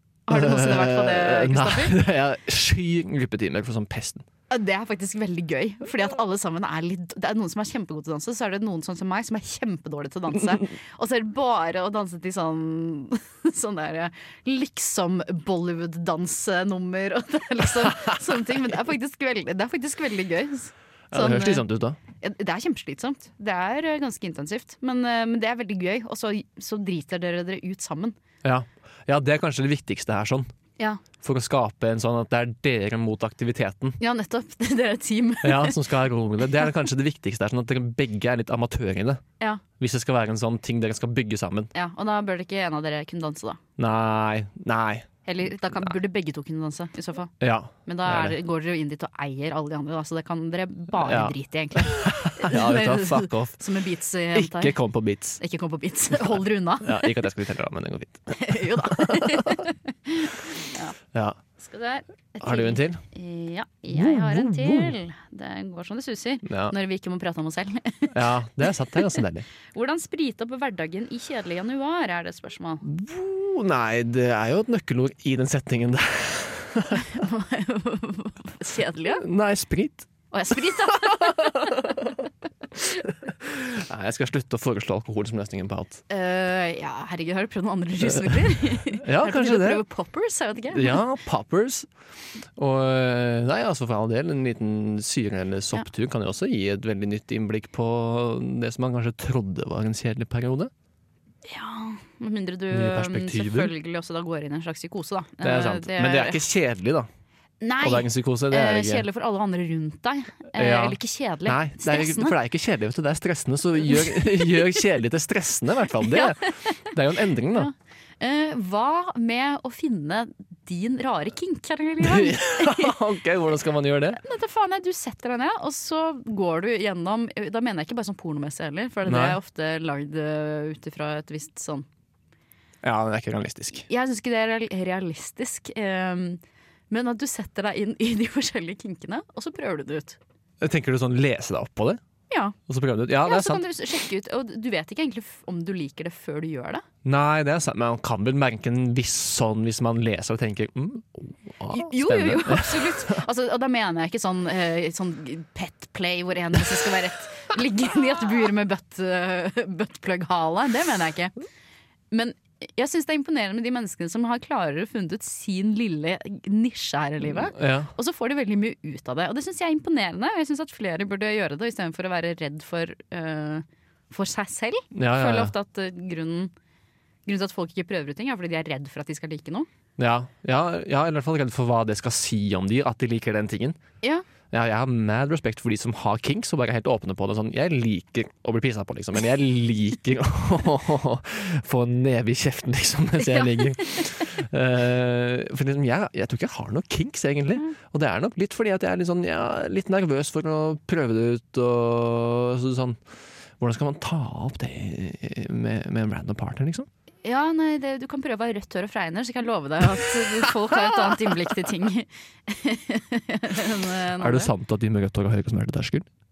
Har du noensinne vært på det, Kristoffer? Eh, Nei, jeg skyr gruppetimer for sånn pesten. Ja, Det er faktisk veldig gøy. Fordi at alle sammen er litt Det er noen som er kjempegode til å danse, så er det noen sånn som meg som er kjempedårlig til å danse. Og så er det bare å danse til sånn Sånn der eh, liksom Bollywood-dansenummer og det er liksom sånne ting. Men det er faktisk veldig, det er faktisk veldig gøy. Ja, det Sånn, høres eh, slitsomt ut, da. ja, Det er kjempeslitsomt. Det er eh, ganske intensivt. Men, eh, men det er veldig gøy. Og så, så driter dere dere ut sammen. Ja. ja, det er kanskje det viktigste her, sånn. Ja, For å skape en sånn at det er dere mot aktiviteten. ja nettopp. Dere er et team. Ja, som skal ro med det. Det er kanskje det viktigste her, sånn at dere begge er litt amatører i det. Ja, Hvis det skal være en sånn ting dere skal bygge sammen. ja. Og da bør det ikke en av dere kunne danse, da. Nei, nei. Eller da kan, burde begge to kunne danse, i så fall. Ja. Men da Det er er, det- går dere jo inn dit og eier alle de andre, da, så det kan dere bare Ja. drite i, egentlig. ja vet du, hva, fuck off. Som en beats jenta Ikke her. kom på beats. Ikke kom på beats. Hold dere unna. Ja, ikke at jeg skal fortelle det, men det går fint. jo da. Ja. Skal der. Har du en til? Ja, jeg har en til. Det går som det suser. Ja. Når vi ikke må prate om oss selv. ja det er satt her ganske deilig. Hvordan sprite opp hverdagen i kjedelig januar, er det et spørsmål. Oh, nei, det er jo et nøkkelord i den settingen der. Kjedelig, ja? Nei, sprit. Å, jeg sprit, ja. Nei, jeg skal slutte å foreslå alkohol som løsningen på alt. Eh, ja, herregud, har du prøvd noen andre rusmidler? Ja, Har du prøvd kanskje å det. Prøve poppers, jeg vet ikke. Ja, poppers. Og eh, nei, altså for all del, en liten syre- eller sopptur kan jo også gi et veldig nytt innblikk på det som man kanskje trodde var en kjedelig periode. Ja, med mindre du Nye um, perspektiver. selvfølgelig også da går inn i en slags psykose, da. Det er sant. Men det er ikke kjedelig, da. Eh, Nei! Og det er ikke en psykose. Det eh, er det ikke. Kjedelig for alle andre rundt deg. Eh, Ja. Eller ikke kjedelig. Nei, det er, ikke- Stressende. for det er ikke kjedelig, vet du. Det er stressende, så gjør, gjør kjedelig til stressende, i hvert fall. Det, det er jo en endring, da. Eh, hva med å finne din rare kink? Karoline? ok, hvordan skal man gjøre det? Dette faen jeg, Du setter deg ned, og så går du gjennom Da mener jeg ikke bare sånn pornomessig heller, for det Nei. er ofte lagd eh, ut ifra et visst sånn Ja, det er ikke realistisk. Jeg syns ikke det er real- realistisk. eh, men at du setter deg inn i de forskjellige kinkene, og så prøver du det ut. Tenker du sånn lese deg opp på det? Ja Og så prøver du ut? Ja, Ja, det er så kan du sant. s- sjekke ut Og du vet ikke egentlig f- om du liker det før du gjør det. Nei, det er sant. Men man kan vel merke en viss sånn hvis man leser og tenker mm, å, ah, Jo, jo, jo, spennende. absolutt. Altså, og da mener jeg ikke sånn, eh, sånn pet play hvor en som skal være rett liggende i et bur med butt, eh, buttplug-hale. Det mener jeg ikke. Men jeg syns det er imponerende med de menneskene som har klarere funnet ut sin lille nisje her i livet. Ja. Og så får de veldig mye ut av det. Og det syns jeg er imponerende. Og jeg syns at flere burde gjøre det istedenfor å være redd for, eh, for seg selv. Ja, Jeg ja, føler ja. ofte at eh, grunnen Grunnen til at folk ikke prøver ut ting, er fordi de er redd for at de skal like noe. Ja, ja, ja, eller i hvert fall redd for hva det skal si om de, at de liker den tingen. Ja, Ja, jeg har mad respekt for de som har kinks og bare er helt åpne på det. Sånn, jeg liker å bli pissa på, liksom, men jeg liker å få en neve i kjeften, liksom, mens jeg Ja. ligger. Eh, for liksom, jeg, jeg tror ikke jeg har noen kinks, egentlig. Mm. Og det er nok litt fordi at jeg er litt, sånn, jeg er litt nervøs for å prøve det ut. Og så, sånn Hvordan skal man ta opp det med, med en random partner, liksom? Ja, nei, det, Du kan prøve å ha rødt hår og fregner, så jeg kan love deg at eh, folk har et annet innblikk til ting. enn, eh, enn Er andre. det sant at de med rødt hår har høyere smerteterskel?